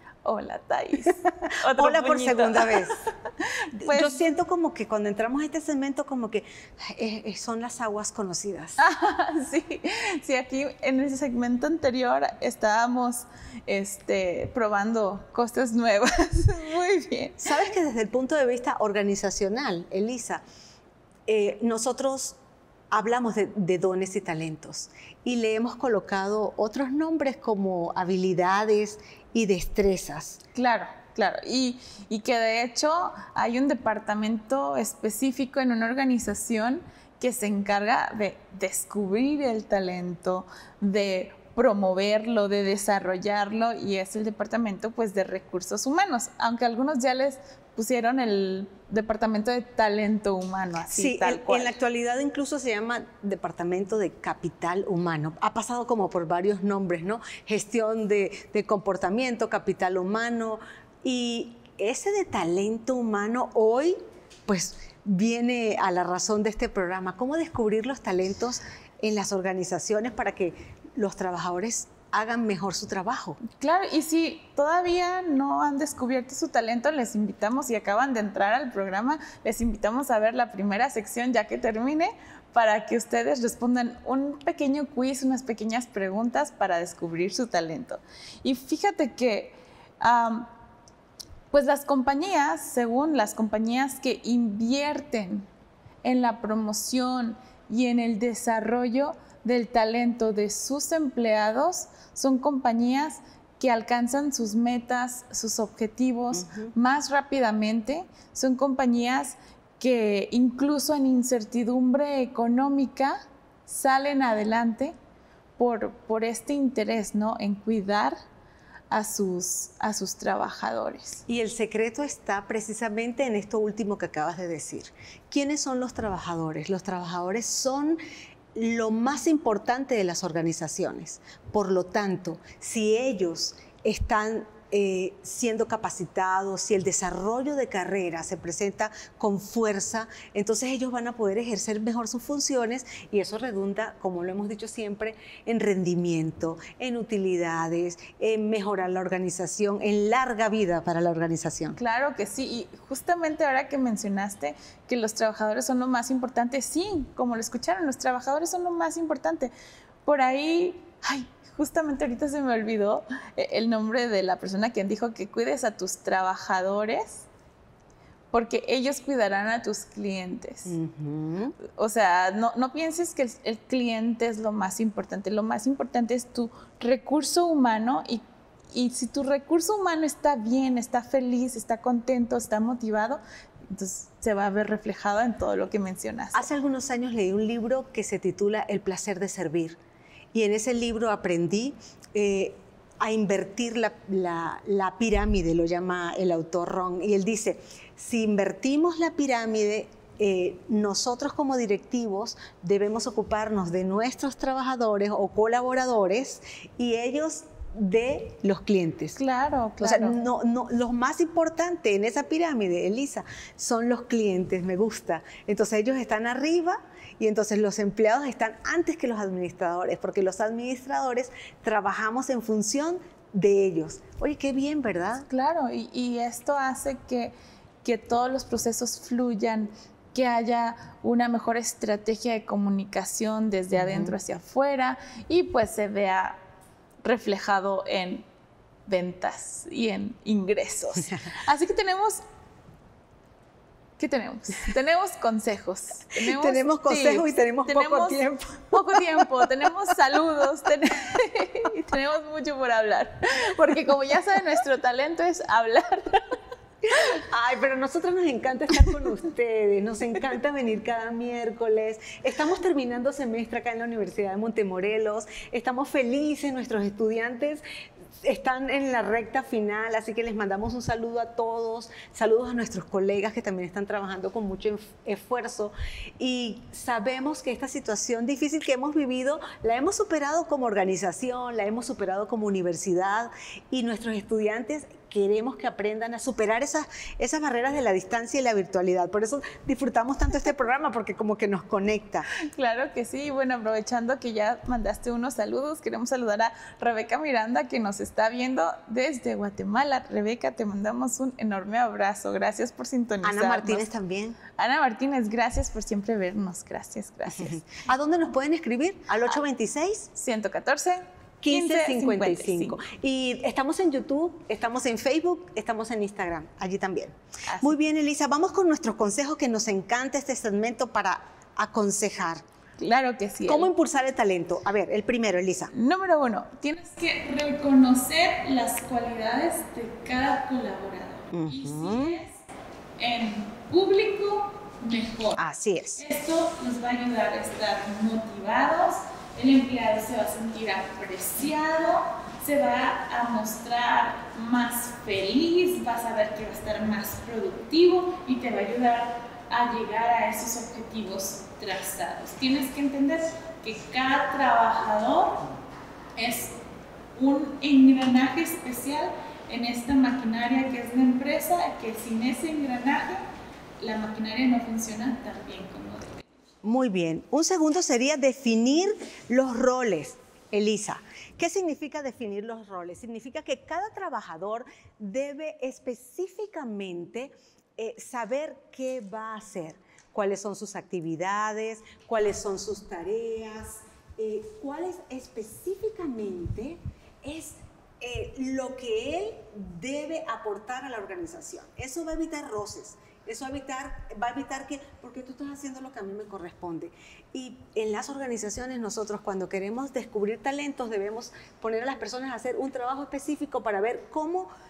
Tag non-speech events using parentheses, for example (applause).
Hola, Thais. (laughs) Hola por segunda vez. (laughs) Pues, Yo siento como que cuando entramos a este segmento, como que eh, eh, son las aguas conocidas. (laughs) sí, sí, aquí en ese segmento anterior estábamos este, probando cosas nuevas. Muy bien. Sabes que desde el punto de vista organizacional, Elisa, eh, nosotros hablamos de, dones y talentos y le hemos colocado otros nombres como habilidades y destrezas. Claro, claro. Y, y que de hecho hay un departamento específico en una organización que se encarga de descubrir el talento, de promoverlo, de desarrollarlo y es el departamento pues de recursos humanos, aunque algunos ya les pusieron el departamento de talento humano, así sí, tal cual. en la actualidad incluso se llama departamento de capital humano. Ha pasado como por varios nombres, ¿no? Gestión de, de comportamiento, capital humano y ese de talento humano hoy, pues viene a la razón de este programa. ¿Cómo descubrir los talentos en las organizaciones para que los trabajadores hagan mejor su trabajo. Claro, y si todavía no han descubierto su talento, les invitamos, y acaban de entrar al programa, les invitamos a ver la primera sección ya que termine para que ustedes respondan un pequeño quiz, unas pequeñas preguntas para descubrir su talento. Y fíjate que, pues las compañías, según las compañías que invierten en la promoción y en el desarrollo del talento de sus empleados, son compañías que alcanzan sus metas, sus objetivos más rápidamente. Son compañías que incluso en incertidumbre económica salen adelante por, por este interés ¿no? en cuidar a sus, a sus trabajadores. Y el secreto está precisamente en esto último que acabas de decir. ¿Quiénes son los trabajadores? Los trabajadores son lo más importante de las organizaciones. Por lo tanto, si ellos están eh, siendo capacitados, si el desarrollo de carrera se presenta con fuerza, entonces ellos van a poder ejercer mejor sus funciones y eso redunda, como lo hemos dicho siempre, en rendimiento, en utilidades, en mejorar la organización, en larga vida para la organización. Claro que sí, y justamente ahora que mencionaste que los trabajadores son lo más importante, sí, como lo escucharon, los trabajadores son lo más importante. Por ahí, ay, justamente ahorita se me olvidó eh, el nombre de la persona quien dijo que cuides a tus trabajadores porque ellos cuidarán a tus clientes. O sea, no, no, pienses que el, cliente es lo más importante. Lo más importante es tu recurso humano y, y si tu recurso humano está bien, está feliz, está contento, está motivado, entonces se va a ver reflejado en todo lo que mencionaste. Hace algunos años leí un libro que se titula El placer de servir y en ese libro aprendí eh, a invertir la, pirámide, lo llama el autor Ron, y él dice, si invertimos la pirámide, eh, nosotros como directivos debemos ocuparnos de nuestros trabajadores o colaboradores y ellos de los clientes. Claro, claro. O sea, no, no, lo más importante en esa pirámide, Elisa, son los clientes, me gusta. Entonces ellos están arriba y entonces los empleados están antes que los administradores, porque los administradores trabajamos en función de ellos. Oye, qué bien, ¿verdad? Claro, y, esto hace que, que todos los procesos fluyan, que haya una mejor estrategia de comunicación desde adentro hacia afuera y pues se vea reflejado en ventas y en ingresos. (laughs) Así que tenemos ¿Qué tenemos? (laughs) Tenemos consejos. Tenemos, consejos y tenemos, poco tiempo. (laughs) Poco tiempo, tenemos saludos y tenemos mucho por hablar. Porque como ya saben, nuestro talento es hablar. Ay, pero a nosotros nos encanta estar con ustedes, nos encanta venir cada miércoles. Estamos terminando semestre acá en la Universidad de Montemorelos, estamos felices, nuestros estudiantes están en la recta final, así que les mandamos un saludo a todos, saludos a nuestros colegas que también están trabajando con mucho esfuerzo y sabemos que esta situación difícil que hemos vivido la hemos superado como organización, la hemos superado como universidad y nuestros estudiantes queremos que aprendan a superar esas, esas barreras de la distancia y la virtualidad. Por eso disfrutamos tanto este programa, porque como que nos conecta. Claro que sí. Bueno, aprovechando que ya mandaste unos saludos, queremos saludar a Rebeca Miranda, que nos está viendo desde Guatemala. Rebeca, te mandamos un enorme abrazo. Gracias por sintonizarnos. Ana Martínez también. Ana Martínez, gracias por siempre vernos. Gracias, gracias. (laughs) ¿A dónde nos pueden escribir? Al 826 114 1555. Y estamos en YouTube, estamos en Facebook, estamos en Instagram, allí también. Muy bien, Elisa, vamos con nuestros consejos que nos encanta este segmento para aconsejar. Claro que sí. ¿Cómo impulsar el talento? A ver, el primero, Elisa. Número uno, tienes que reconocer las cualidades de cada colaborador. Y si es en público, mejor. Así es. Esto nos va a ayudar a estar motivados el empleado se va a sentir apreciado, se va a mostrar más feliz, vas a ver que va a estar más productivo y te va a ayudar a llegar a esos objetivos trazados. Tienes que entender que cada trabajador es un engranaje especial en esta maquinaria que es la empresa, que sin ese engranaje la maquinaria no funciona tan bien como muy bien. Un segundo sería definir los roles. Elisa, ¿qué significa definir los roles? Significa que cada trabajador debe específicamente eh, saber qué va a hacer, cuáles son sus actividades, cuáles son sus tareas, eh, cuáles específicamente es eh, lo que él debe aportar a la organización. Eso va a evitar roces. Eso va a evitar, va a evitar que, porque tú estás haciendo lo que a mí me corresponde. Y en las organizaciones nosotros cuando queremos descubrir talentos debemos poner a las personas a hacer un trabajo específico para ver cómo